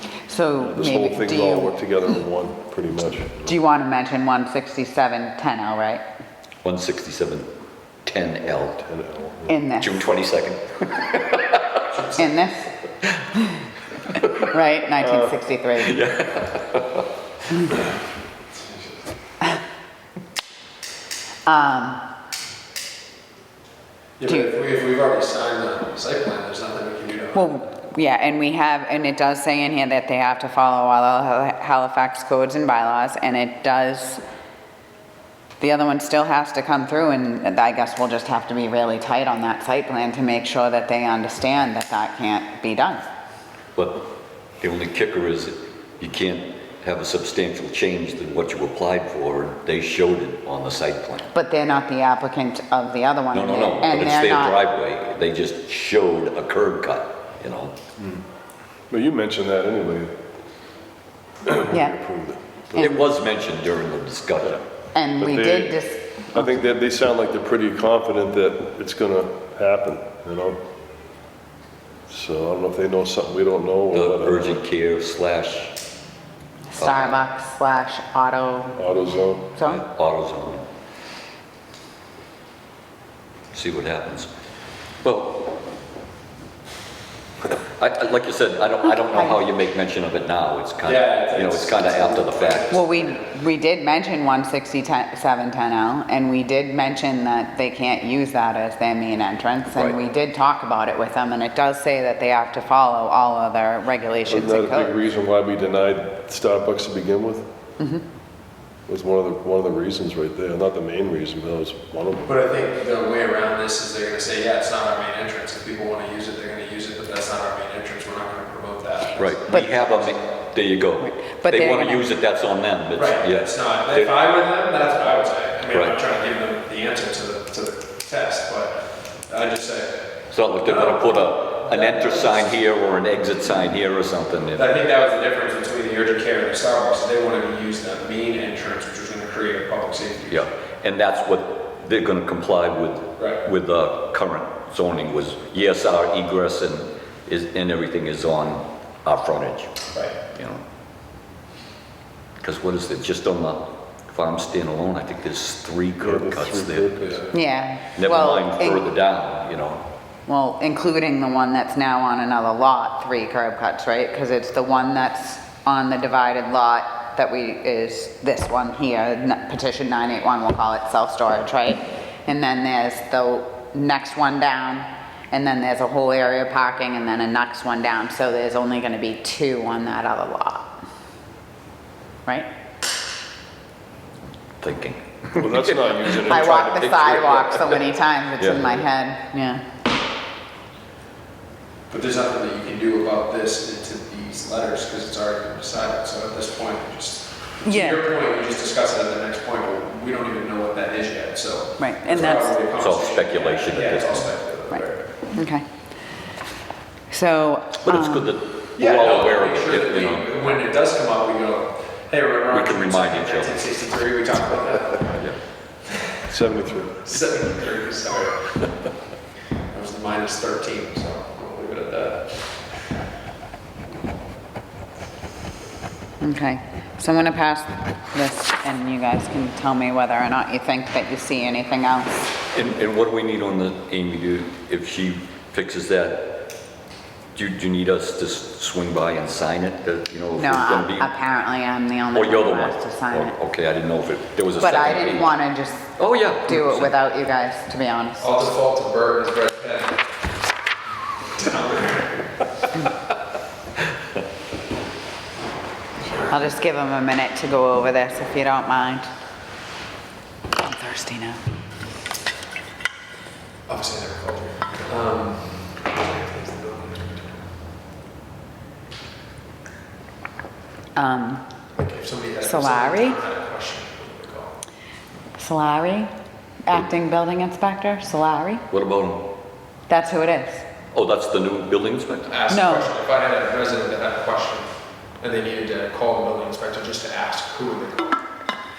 So This whole maybe, thing's do all you, worked together in one, pretty much. do you want to mention 167 10 L, oh, right? 167, 10L, And uh, L. In this, June 22nd. in this? Uh, Right, 1963. Yeah, Do but you- if we, if we've already signed the site plan, there's nothing we can do to. Well, yeah, and we have, and it does say in here that they have to follow all the Halifax codes and bylaws, and it does, the other one still has to come through, and I guess we'll just have to be really tight on that site plan to make sure that they understand that that can't be done. But the only kicker is you can't have a substantial change than what you applied for. and They showed it on the site plan. But they're not the applicant of the other one. No, no, no, but and it's they're their not- driveway. They just showed a curb cut, you know? But you mentioned that anyway. when we Yeah. approved it. It was mentioned during the discussion. And But we they- did just, I think that they sound like they're pretty confident that it's gonna happen, you know? So I don't know if they know something we don't know or The whatever. urgent care slash Starbucks slash auto AutoZone. zone. AutoZone. See what happens. Well, I, I- like you said, I don't, I don't know how you make mention of it now. It's kind Yeah, it's- of, you know, it's kind of after the fact. Well, we, we did mention 16710L, and we did mention that they can't use that as their main entrance, and Right. we did talk about it with them, and it does say that they have to follow all of their Isn't regulations that and a big codes. reason why we denied Starbucks to begin with? Mm-hmm. Was one of the, one of the reasons right there, not the main reason, but that was one of them. But I think the way around this is they're gonna say, yeah, it's not our main entrance. If people wanna use it, they're gonna use it, but that's not our main entrance. We're not gonna promote that. Right, But- we have a, ma- there you go. But They they're want to gonna- use it, that's on them, but Right, yeah. it's not, They- if I were them, that's what I would say. I mean, I'm Right. not trying to give them the answer to the, to the test, but I'd just say, It's not like they're Oh. going to put a, an enter sign here or an exit sign here or something. you know. I think that was the difference between the urgent care and the Starbucks. They wanted to use that main entrance, which was gonna create a public safety. Yeah, and that's what they're going to comply with, Right. with the current zoning was, yes, our egress and is, and everything is on our frontage, Right. you know? Because what is it, just on the, if I'm standing alone, I think there's three Yeah, curb the cuts three there. curb cuts. Yeah. Never well, mind in- further down, you know? Well, including the one that's now on another lot, three curb cuts, right? Because it's the one that's on the divided lot that we, is this one here, n- petition 981, we'll call it self-storage, right? And then there's the next one down, and then there's a whole area of parking, and then a next one down. So there's only going to be two on that other lot, right? Thinking. Well, that's not using it. I walk the picture it, yeah. sidewalk so many times, it's in Yeah. my head, yeah. But there's nothing that you can do about this into these letters because it's already been decided. So at this point, we just, to Yeah. your point, we just discuss it at the next point, but we don't even know what that is yet, so. Right, and It's that's- probably a It's all conversation. speculation at Yeah, this it's all point. speculative. Right, okay. So. But it's um, good that Yeah, we're all no, aware of make sure it, that you we, know? when it does come up, we go, hey, remember. We on can June remind 2nd, each other. 1963, we talked about that. Seventy-three. 73, sorry. That was the minus 13, so we'll leave it at that. Okay, so I'm gonna pass this, and you guys can tell me whether or not you think that you see anything else. And, and what do we need on the, Amy, do, if she fixes that, do, do you need us to s- swing by and sign it, that, you know? if No, there's gonna I- be- apparently I'm the only Or one you're the who one? has to sign Oh, it. Okay, I didn't know if it, there was a But second I didn't page. wanna just Oh, yeah. do it 100%. without you guys, to be honest. I'll default to Bert as Brett Penn. Oh. I'll just give them a minute to go over this, if you don't mind. I'm thirsty now. Obviously, I never called you. Um, Like, if somebody had- Solari? if somebody had a question, they would call. Solari, acting building inspector, Solari, What about, him? that's who it is. oh, that's the new building inspector? Ask the No. question. If I had a resident that had a question and they needed to call the building inspector just to ask, who would they call?